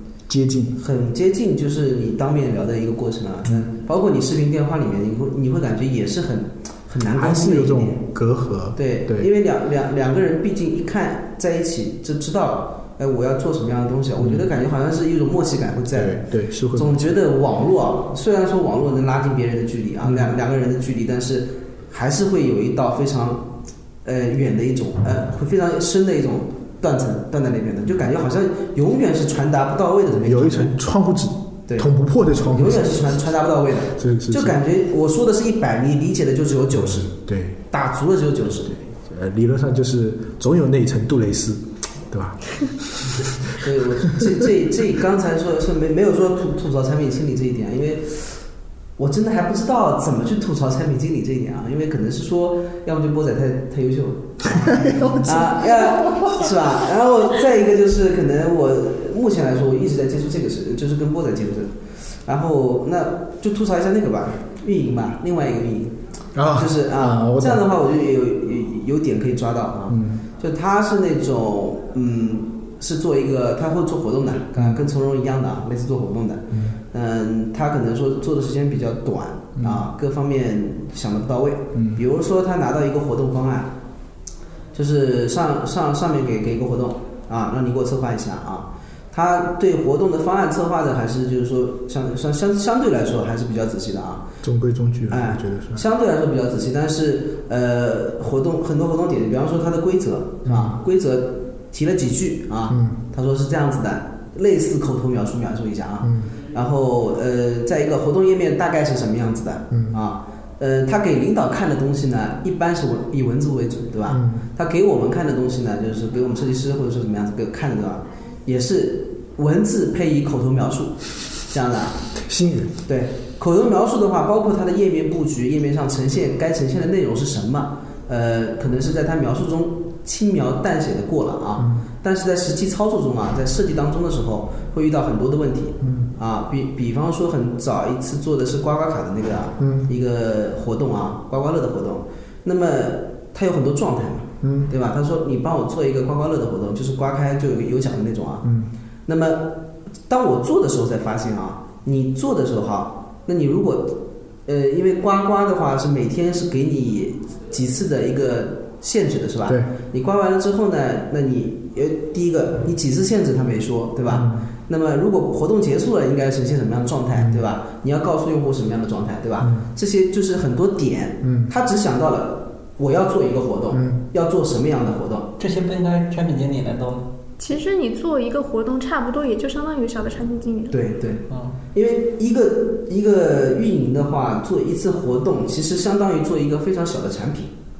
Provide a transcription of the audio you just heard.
接近，很接近，就是你当面聊的一个过程啊。嗯，包括你视频电话里面，你会你会感觉也是很很难沟通的一种隔阂。对，对因为两两两个人毕竟一看在一起就知道，哎，我要做什么样的东西啊。我觉得感觉好像是一种默契感会在的。对对是会。总觉得网络啊，虽然说网络能拉近别人的距离啊，两两个人的距离，但是还是会有一道非常呃远的一种呃会非常深的一种断层断在那边的，就感觉好像永远是传达不到位的这么种有一层窗户纸，对，捅不破的窗户纸。永远，是传传达不到位的，是是就感觉我说的是一百，你理解的就只有九十，对，打足了只有九十。呃，理论上就是总有那一层杜蕾斯，对吧？所以我这这这刚才说是没没有说吐吐槽产品经理这一点，因为我真的还不知道怎么去吐槽产品经理这一点啊，因为可能是说，要么就波仔太太优秀了 啊，要是吧？然后再一个就是可能我目前来说，我一直在接触这个事，就是跟波仔接触这个，然后那就吐槽一下那个吧，运营吧，另外一个运营，啊就是啊这样的话我就有有有点可以抓到啊。嗯就他是那种，嗯，是做一个，他会做活动的，跟跟从容一样的啊，类似做活动的。嗯，他可能说做的时间比较短啊，各方面想的不到位。嗯比如说他拿到一个活动方案，就是上上上面给给一个活动啊，让你给我策划一下啊。他对活动的方案策划的还是就是说相相相相对来说还是比较仔细的啊。中规中矩，哎我觉得是。相对来说比较仔细，但是呃，活动很多活动点，比方说它的规则是吧？规则提了几句啊，嗯他说是这样子的，类似口头描述描述一下啊，嗯然后呃，在一个活动页面大概是什么样子的嗯啊？呃，他给领导看的东西呢，一般是文以文字为主，对吧？嗯他给我们看的东西呢，就是给我们设计师或者说怎么样子给看的，对吧？也是文字配以口头描述，这样的啊。新人，对，口头描述的话，包括它的页面布局，页面上呈现该呈现的内容是什么，呃，可能是在它描述中轻描淡写的过了啊，但是在实际操作中啊，在设计当中的时候，会遇到很多的问题，嗯。啊，比比方说很早一次做的是刮刮卡的那个一个活动啊，刮刮乐的活动，那么它有很多状态嘛，嗯。对吧？他说你帮我做一个刮刮乐的活动，就是刮开就有有奖的那种啊，嗯。那么，当我做的时候才发现啊，你做的时候哈，那你如果，呃，因为刮刮的话是每天是给你几次的一个限制的是吧？对，你刮完了之后呢，那你呃，第一个你几次限制他没说，对吧？那么如果活动结束了，应该呈现什么样的状态，对吧？你要告诉用户什么样的状态，对吧？这些就是很多点，嗯他只想到了我要做一个活动，嗯要做什么样的活动，这些不应该产品经理来做吗？其实你做一个活动，差不多也就相当于小的产品经理了。对对。嗯，因为一个一个运营的话，做一次活动，其实相当于做一个非常小的产品，